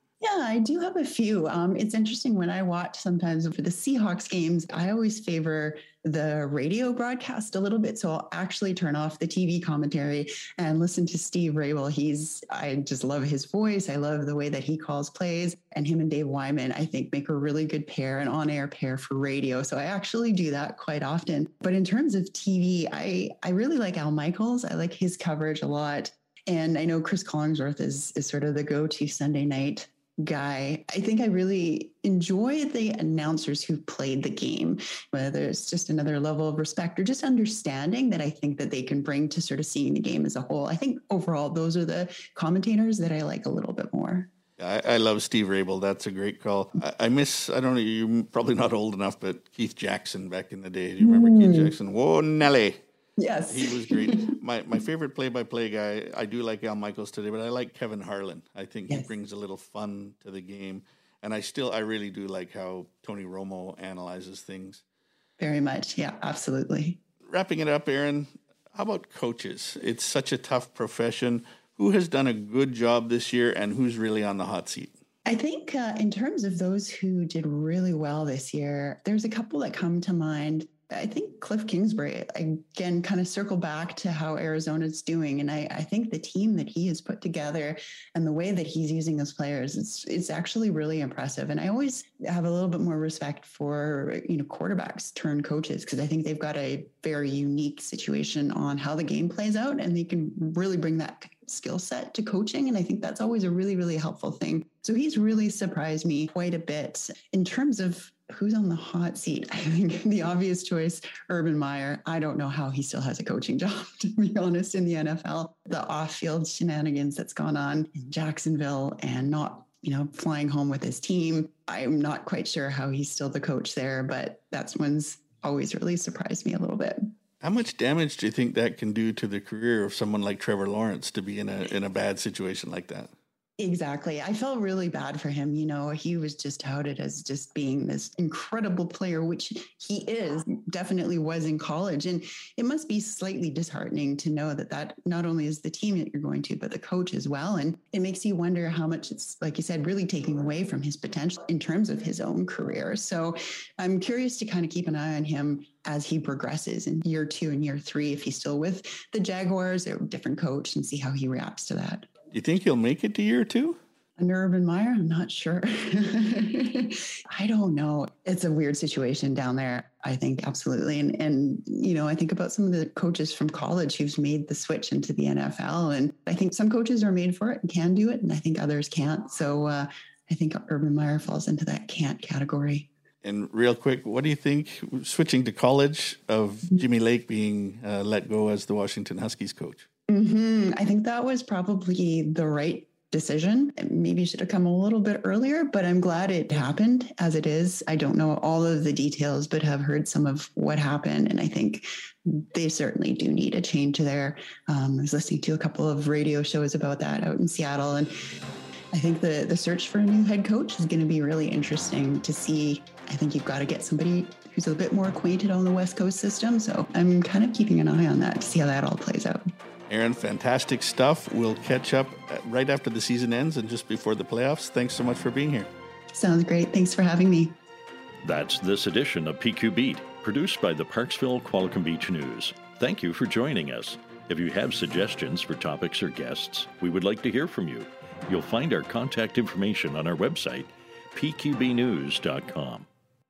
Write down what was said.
Yeah, I do have a few. Um, it's interesting when I watch sometimes for the Seahawks games, I always favor the radio broadcast a little bit. So I'll actually turn off the TV commentary and listen to Steve Raible. He's, I just love his voice. I love the way that he calls plays. And him and Dave Wyman, I think, make a really good pair, an on air pair for radio. So I actually do that quite often. But in terms of TV, I, I really like Al Michaels. I like his coverage a lot. And I know Cris Collinsworth is, is sort of the go to Sunday night guy. I think I really enjoy the announcers who played the game, whether it's just another level of respect or just understanding that I think that they can bring to sort of seeing the game as a whole. I think overall, those are the commentators that I like a little bit more. I, I love Steve Raible. That's a great call. I, I, miss, I don't know, you're probably not old enough, but Keith Jackson back in the day. Do you remember mm. Keith Jackson? Whoa, Nelly. Yes. He was great. my my favorite play by play guy, I do like Al Michaels today, but I like Kevin Harlan. I think yes. he brings a little fun to the game. And I still I really do like how Tony Romo analyzes things. Very much. Yeah, absolutely. Wrapping it up, Aaron. How about coaches? It's such a tough profession. Who has done a good job this year and who's really on the hot seat? I think uh, in terms of those who did really well this year, there's a couple that come to mind. I think Cliff Kingsbury, again, kind of circle back to how Arizona's doing. And I, I, think the team that he has put together and the way that he's using his players, it's it's actually really impressive. And I always have a little bit more respect for, you know, quarterbacks turn coaches because I think they've got a very unique situation on how the game plays out and they can really bring that skill set to coaching. And I think that's always a really, really helpful thing. So he's really surprised me quite a bit in terms of who's on the hot seat? I think the obvious choice, Urban Meyer. I don't know how he still has a coaching job, to be honest, in the NFL. The off field shenanigans that's gone on in Jacksonville and not, you know, flying home with his team. I'm not quite sure how he's still the coach there, but that's one's always really surprised me a little bit. How much damage do you think that can do to the career of someone like Trevor Lawrence to be in a in a bad situation like that? Exactly. I felt really bad for him. You know, he was just touted as just being this incredible player, which he is, definitely was in college. And it must be slightly disheartening to know that that not only is the team that you're going to, but the coach as well. And it makes you wonder how much it's, like you said, really taking away from his potential in terms of his own career. So I'm curious to kind of keep an eye on him as he progresses in year two and year three, if he's still with the Jaguars or different coach and see how he reacts to that. Do you think he'll make it to year two? Under Urban Meyer? I'm not sure. I don't know. It's a weird situation down there. I think absolutely. And and you know, I think about some of the coaches from college who've made the switch into the NFL. And I think some coaches are made for it and can do it, and I think others can't. So uh, I think Urban Meyer falls into that can't category. And real quick, what do you think switching to college of Jimmy Lake being uh, let go as the Washington Huskies coach? Mm-hmm. I think that was probably the right decision. Maybe should have come a little bit earlier, but I'm glad it happened as it is. I don't know all of the details, but have heard some of what happened. And I think they certainly do need a change there. Um, I was listening to a couple of radio shows about that out in Seattle. And I think the, the search for a new head coach is going to be really interesting to see. I think you've got to get somebody who's a bit more acquainted on the West Coast system. So I'm kind of keeping an eye on that to see how that all plays out. Aaron, fantastic stuff. We'll catch up right after the season ends and just before the playoffs. Thanks so much for being here. Sounds great. Thanks for having me. That's this edition of PQ Beat, produced by the Parksville Qualicum Beach News. Thank you for joining us. If you have suggestions for topics or guests, we would like to hear from you. You'll find our contact information on our website, pqbnews.com.